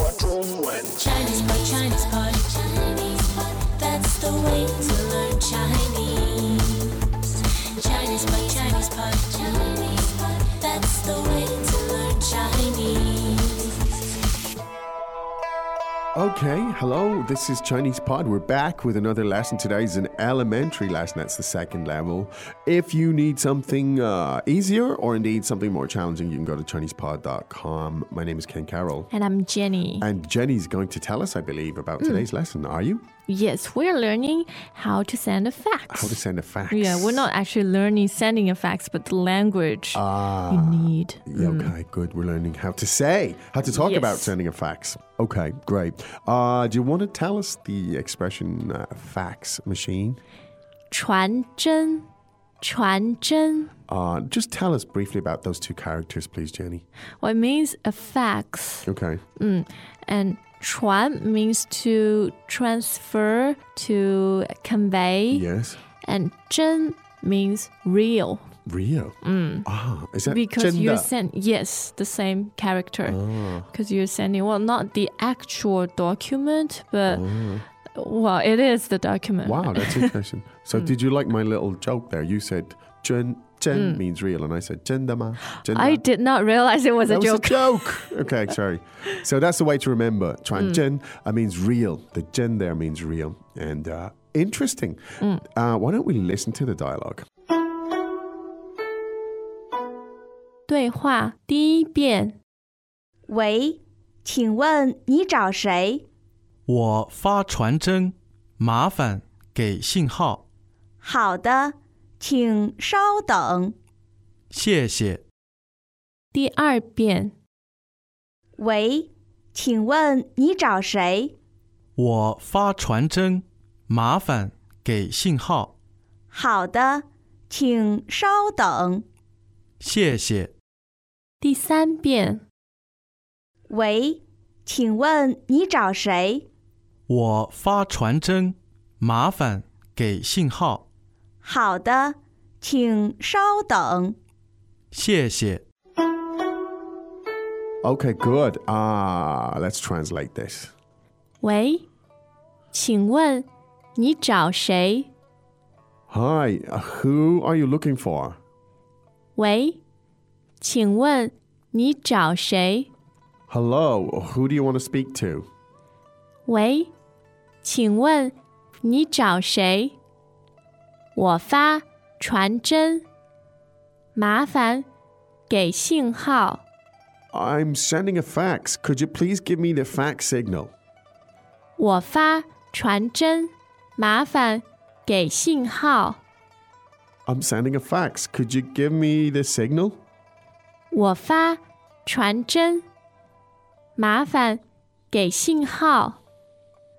中文。 Chinese pot, Chinese pot, Chinese pot. That's the way to learn Chinese. Chinese pot, Chinese pot, Chinese pot. That's the way to learn Chinese. Okay, hello, this is Chinese Pod. We're back with another lesson. Today is an elementary lesson, that's the second level. If you need something uh, easier or indeed something more challenging, you can go to ChinesePod.com. My name is Ken Carroll. And I'm Jenny. And Jenny's going to tell us, I believe, about Hmm. today's lesson. Are you? Yes, we're learning how to send a fax. How to send a fax. yeah, we're not actually learning sending a fax, but the language Ah. you need. Mm. Yeah, okay, good. We're learning how to say, how to talk about Hmm. Yes. sending a fax. Okay, great. Uh, do you want to tell us the expression uh, fax machine? 传真,传真. Uh, just tell us briefly about those two characters, please, Jenny. Well, it means a fax. Okay. And 传 means to transfer, to convey. Yes. And 真 means real. Rio. Ah, is that Mm. Because gender? you send, yes, the same character. Oh. Because you're sending, well, not the actual document, but, well, it is the document. Oh. Wow, that's interesting. Mm. so, did you like my little joke there? You said Jen, Jen means real, and I said Jendama. Jenda. Mm. I did not realize it was that a joke. was Mm. a joke. okay, sorry. So that's the way to remember. Chuan Jen uh, means real. The Jen there means real, and uh, interesting. Mm. Uh, why don't we listen to the dialogue? 对话第一遍，喂，请问你找谁？我发传真，麻烦给信号，好的，请稍等。谢谢。第二遍，喂，请问你找谁？我发传真，麻烦给信号，好的，请稍等。谢谢。第三遍，喂，请问你找谁？我发传真，麻烦给信号，好的，请稍等。谢谢。 Okay, good. Ah, let's translate this. 喂，请问你找谁？ Hi, uh, who are you looking for? 喂，请问你找谁？ Hello, who do you want to speak to? 喂，请问你找谁？我发传真，麻烦给信号。 I'm sending a fax. Could you please give me the fax signal? 我发传真，麻烦给信号。 I'm sending a fax. Could you give me the signal? 我发传真，麻烦给信号。